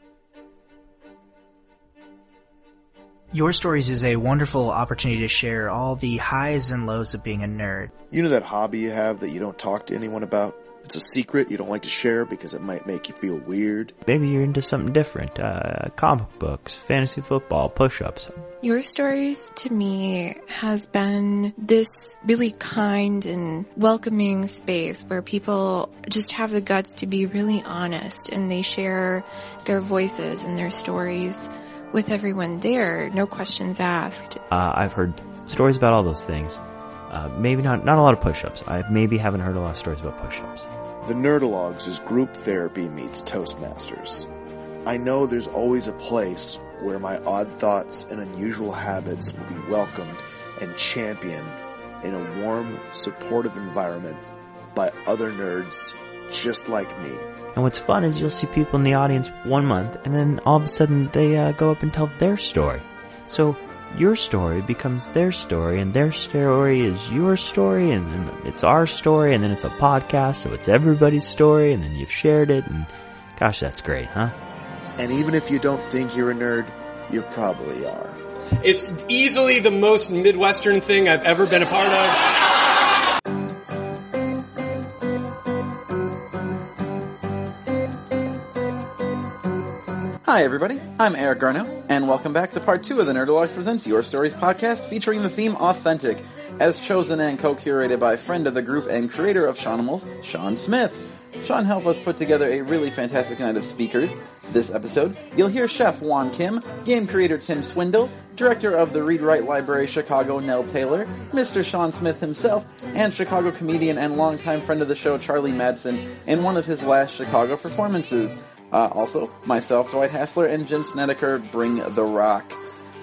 Your Stories is a wonderful opportunity to share all the highs and lows of being a nerd. You know that hobby you have that you don't talk to anyone about? It's a secret you don't like to share because it might make you feel weird. Maybe you're into something different. Uh, comic books, fantasy football, push-ups. Your stories to me has been this really kind and welcoming space where people just have the guts to be really honest and they share their voices and their stories with everyone there, no questions asked. Uh, I've heard stories about all those things. Uh, maybe not, not a lot of push-ups. I maybe haven't heard a lot of stories about push-ups. The Nerdologues is group therapy meets Toastmasters. I know there's always a place where my odd thoughts and unusual habits will be welcomed and championed in a warm, supportive environment by other nerds just like me. And what's fun is you'll see people in the audience one month, and then all of a sudden they uh, go up and tell their story. So your story becomes their story, and their story is your story, and then it's our story, and then it's a podcast, so it's everybody's story, and then you've shared it, and gosh, that's great, huh? And even if you don't think you're a nerd, you probably are. It's easily the most Midwestern thing I've ever been a part of. Hi, everybody. I'm Eric Garneau, and welcome back to part two of the Nerdologues Presents Your Stories podcast featuring the theme Authentic, as chosen and co-curated by friend of the group and creator of Shawnimals, Shawn Smith. Shawn helped us put together a really fantastic night of speakers. This episode, you'll hear Chef Won Kim, game creator Tim Swindle, director of the Read Write Library Chicago Nell Taylor, Mr. Shawn Smith himself, and Chicago comedian and longtime friend of the show Charlie Madsen in one of his last Chicago performances. Uh, also, myself, Dwight Hassler, and Jim Snedeker bring the rock.